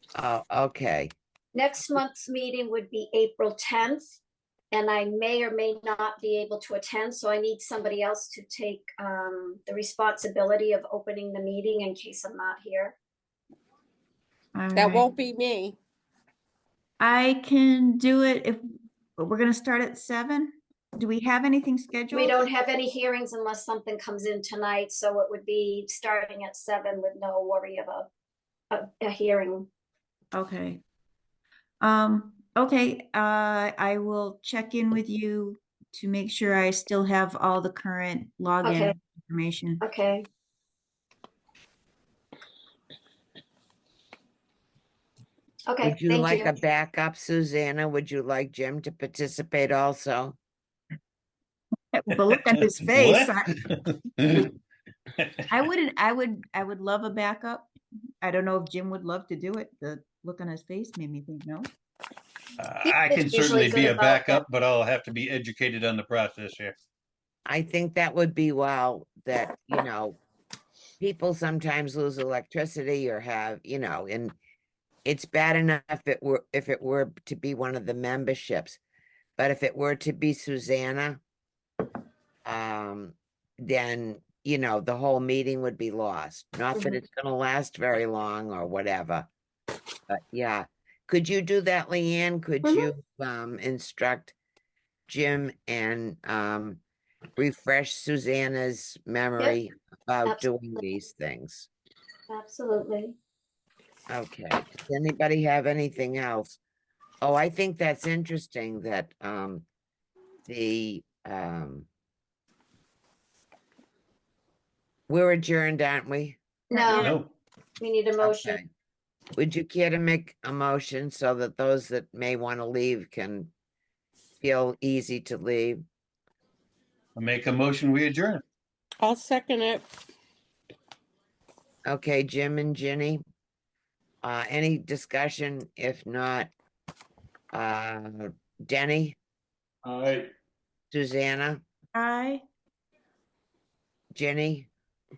Oh, okay. Next month's meeting would be April tenth. And I may or may not be able to attend, so I need somebody else to take um the responsibility of opening the meeting in case I'm not here. All That right. won't be me. I can do it if, but we're gonna start at seven. Do we have anything scheduled? We don't have any hearings unless something comes in tonight, so it would be starting at seven with no worry of a, a, a hearing. Okay. Um, okay, uh, I will check in with you to make sure I still have all the current Okay. login information. Okay, okay, Would you like a thank you. backup, Susanna? Would you like Jim to participate also? But look at his face. I- What? I wouldn't, I would, I would love a backup. I don't know if Jim would love to do it. The look on his face made me think no. Uh, He's I can usually certainly good be a about that. backup, but I'll have to be educated on the process here. I think that would be wow, that, you know, people sometimes lose electricity or have, you know, and it's bad enough if it were, if it were to be one of the memberships. But if it were to be Susanna, um, then, you know, the whole meeting would be lost. Not that Mhm. it's gonna last very long or whatever. But yeah, could you do that, Leanne? Could you, Mhm. um, instruct Jim and, um, refresh Susanna's memory about doing absolutely. these things. Absolutely. Okay, does anybody have anything else? Oh, I think that's interesting that, um, the, um, we're adjourned, aren't we? No, No, we need a motion. Okay. Would you care to make a motion so that those that may want to leave can feel easy to leave? make a motion, we adjourn. I'll second it. Okay, Jim and Ginny. Uh, any discussion? If not, uh, Denny, All right. Susanna, I, Ginny,